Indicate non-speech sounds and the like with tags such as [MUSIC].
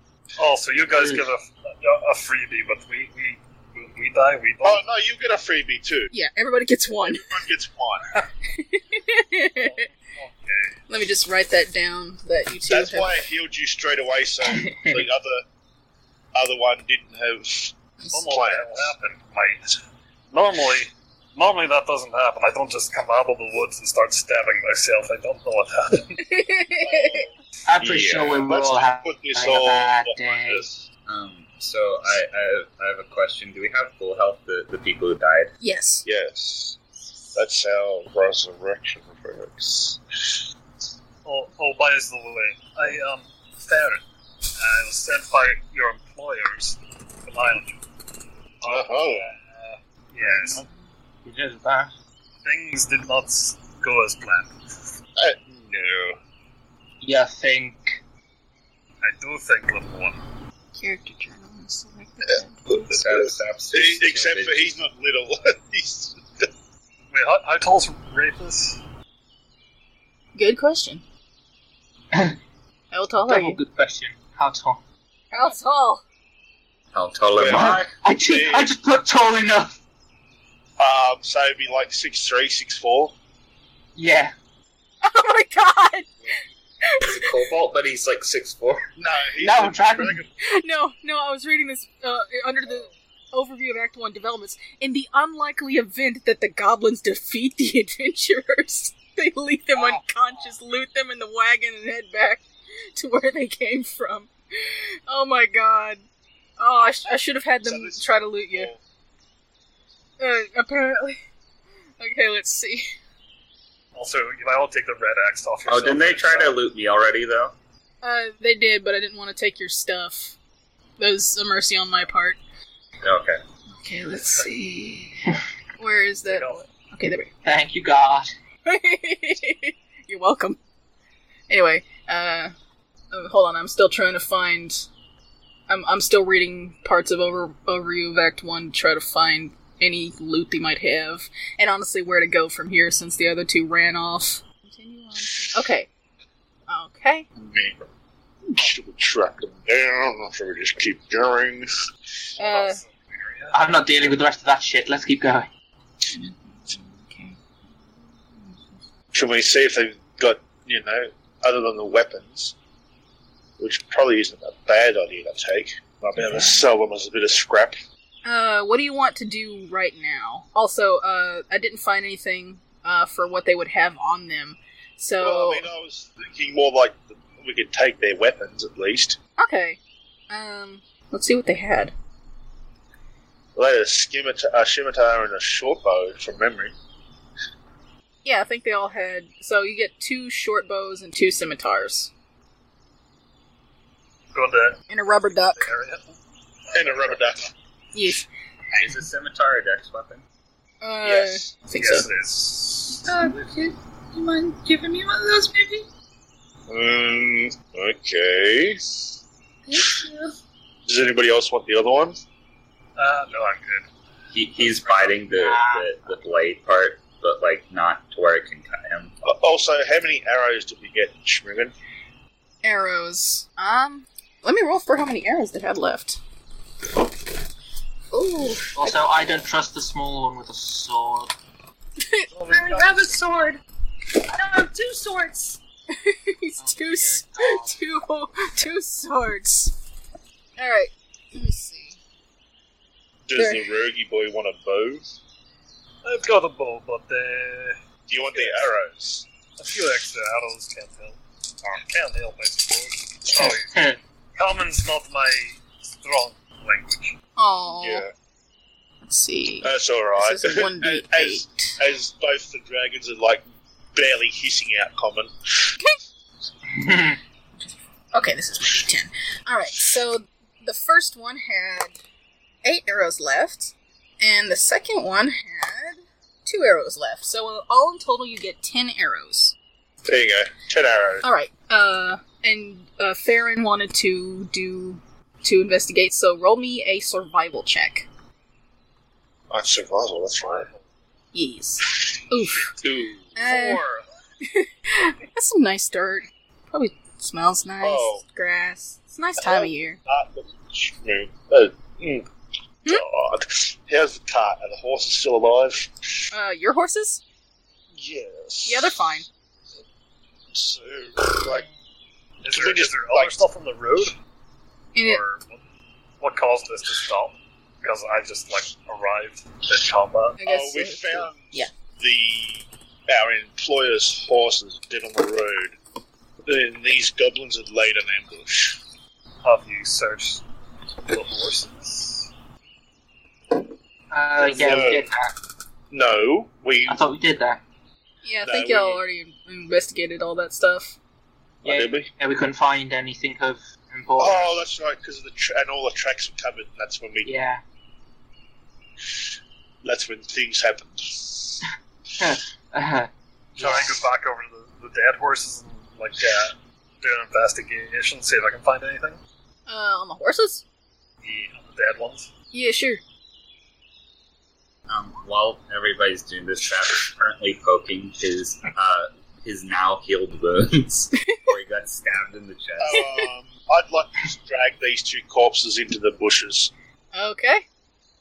Oh, so you guys get a, a freebie, but we we we die. We Oh, don't. no, you get a freebie too. Yeah. Everybody gets one. Everyone gets one. Oh. Let me just write that down. That you two. That's have- why I healed you straight away, [LAUGHS] so the other other one didn't have. Normally that will happen, mate. Normally, normally that doesn't happen. I don't just come out of the woods and start stabbing myself. I don't know what happened. I'm pretty Yeah, sure we let's will have. put this having a all bad behind day. us. Um, so I, I, I have a question. Do we have full health, the, the people who died? [LAUGHS] yes. Yes. That's how resurrection works. Oh, oh, by the way, I um, Farron, I was sent by your employers to lie on you. Oh, Uh huh. Uh, yes, You did that. things did not s- go as planned. No. You think? I do think, [LAUGHS] little one. Character journal and select Zap, Zap's just Except too for big. he's not little. he's [LAUGHS] Wait, how, how tall's Rapus? Good question. How tall are Double you? good question. How tall? How tall? How tall am I? I just, I just put tall enough. um, so it'd be like six three, six four. Yeah. [LAUGHS] Oh my god! He's a cobalt, but he's like six four. No, he's No, a dragon. No, no, I was reading this uh, under the overview of Act 1 developments. In the unlikely event that the goblins defeat the [LAUGHS] adventurers, they leave them unconscious, loot them in the wagon, and head back to where they came from. Oh my god. Oh, I, sh- I should have had So them this- try to loot you. Uh, apparently. Okay, let's see. Also, you might want to take the red axe off Oh, yourself. didn't they try to loot me already, though? Uh, they did, but I didn't want to take your stuff. That was a mercy on my part. Okay. Okay, let's see. Where is that? No. Okay, there we go. Thank you, God. [LAUGHS] You're welcome. Anyway, uh, Uh, hold on, I'm still trying to find. I'm I'm still reading parts of Over Overview of Act One to try to find any loot they might have, and honestly, where to go from here since the other two ran off. Continue on. to- Okay. Okay. I mean, should we track them down, or should we just keep going? Uh, I'm not dealing with the rest of that shit. Let's keep going. Should we see if they've got, you know, other than the weapons, which probably isn't a bad idea to take. Might be able to sell them as a bit of scrap. Uh, what do you want to do right now? Also, uh, I didn't find anything uh, for what they would have on them. So, Well, I mean, I was thinking more like we could take their weapons at least. okay. Um, let's see what they had. They had a scimitar, a scimitar and a shortbow from memory. [LAUGHS] Yeah, I think they all had. So you get two short bows and two scimitars Going to and a rubber duck. the area. And a rubber duck. Yes. Is a scimitar a dex weapon? Uh, yes. I think Yes, so. it is. Uh, could you mind giving me one of those, maybe? Um, okay. Thank you. Does anybody else want the other one? Uh, no, I'm good. He, he's biting the, the, the blade part, but like not to where it can cut him. Uh, Also, how many arrows did we get, Schmigan? Arrows. Um, let me roll for how many arrows they had left. Ooh, [LAUGHS] Also, I don't trust the small one with a sword. I don't have a sword. I don't have two swords. he's Oh, two, dear s- God. two, two swords. All right. Let me see. Does Sure. the roguey boy want a bow? I've got a bow, but uh, Do you want the arrows? a few extra arrows can't help. Or can't help, I suppose. Sorry, common's not my strong language. Oh, Yeah, let's see. that's all right. This is [LAUGHS] one d as, eight. as both the dragons are like barely hissing out common. Okay, this is one d ten. All right, so the first one had eight arrows left, and the second one had two arrows left. So all in total, you get ten arrows. There you go, ten arrows. All right. Uh, and uh, Farron wanted to do to investigate. So roll me a survival check. Oh, it's survival. That's right. Yes. Oof. Two. Uh, Four. that's some nice dirt. Probably smells nice. Oh. Grass. It's a nice time of year. Cart with Shmoo. Oh, mm. God, how's the cart? Are the horses still alive? Uh, your horses? Yes. Yeah, they're fine. So, like, Is Can we there, just, is there like- other stuff on the road? And it, Or what caused this to stop? Because I just, like, arrived at combat. I guess. oh, we uh, found Yeah. the our employer's horses dead on the road. Then these goblins had laid an ambush. Have you searched the horses? [LAUGHS] Uh, yeah, Uh, we did that. No, we. I thought we did that. Yeah, I No, think we- y'all already investigated all that stuff. oh, did we? Yeah, we couldn't find anything of importance. Oh, that's right, because the tra- and all the tracks were covered. and That's when we. Yeah. [LAUGHS] That's when things [LAUGHS] happened. Uh, Shall I go back over to the, the dead horses and, like, uh, do an investigation, see if I can find anything? Uh, on the horses? Yeah, the dead ones. Yeah, sure. Um, while everybody's doing this, Travis is currently poking his uh, his now healed [LAUGHS] wounds where he got stabbed in the chest. um, I'd like to just drag these two corpses into the bushes. Okay.